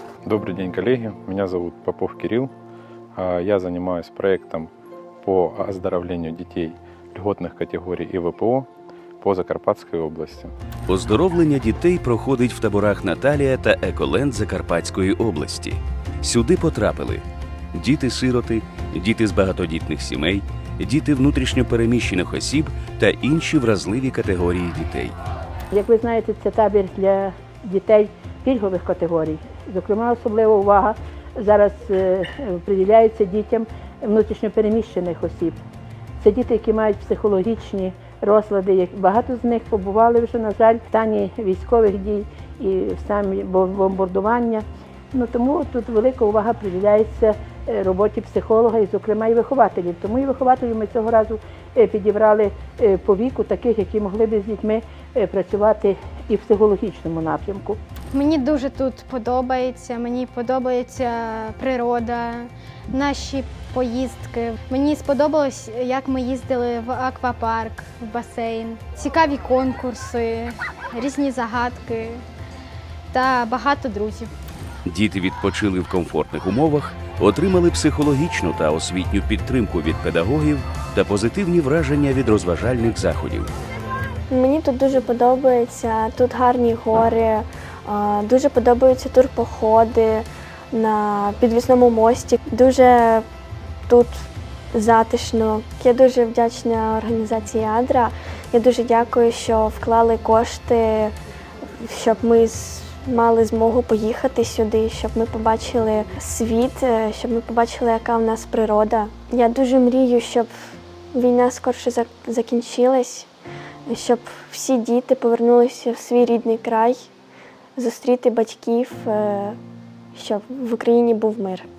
Добрый день, коллеги. Меня зовут Попов Кирилл. Я занимаюсь проектом по оздоровлению детей льготных категорий и ВПО по Закарпатской области. Оздоровлення дітей проходить в таборах Наталія та Еколенд Закарпатської області. Сюди потрапили діти-сироти, діти з багатодітних сімей, діти внутрішньо переміщених осіб та інші вразливі категорії дітей. Як ви знаєте, це табір для дітей пільгових категорій. Зокрема, особлива увага зараз е, приділяється дітям внутрішньопереміщених осіб. Це діти, які мають психологічні розлади. Багато з них побували вже, на жаль, в стані військових дій і в стані бомбардування. Ну тому тут велика увага приділяється е, роботі психолога і, зокрема, і вихователів. Тому і вихователів ми цього разу е, підібрали е, по віку таких, які могли би з дітьми працювати і в психологічному напрямку. Мені дуже тут подобається. Мені подобається природа, наші поїздки. Мені сподобалось, як ми їздили в аквапарк, в басейн, цікаві конкурси, різні загадки та багато друзів. Діти відпочили в комфортних умовах, отримали психологічну та освітню підтримку від педагогів та позитивні враження від розважальних заходів. Мені тут дуже подобається, тут гарні гори, дуже подобаються турпоходи на підвісному мості. Дуже тут затишно. Я дуже вдячна організації Адра. Я дуже дякую, що вклали кошти, щоб ми мали змогу поїхати сюди, щоб ми побачили світ, е, щоб ми побачили, яка в нас природа. Я дуже мрію, щоб війна скорше закінчилась щоб всі діти повернулися в свій рідний край, зустріти батьків, е, щоб в Україні був мир.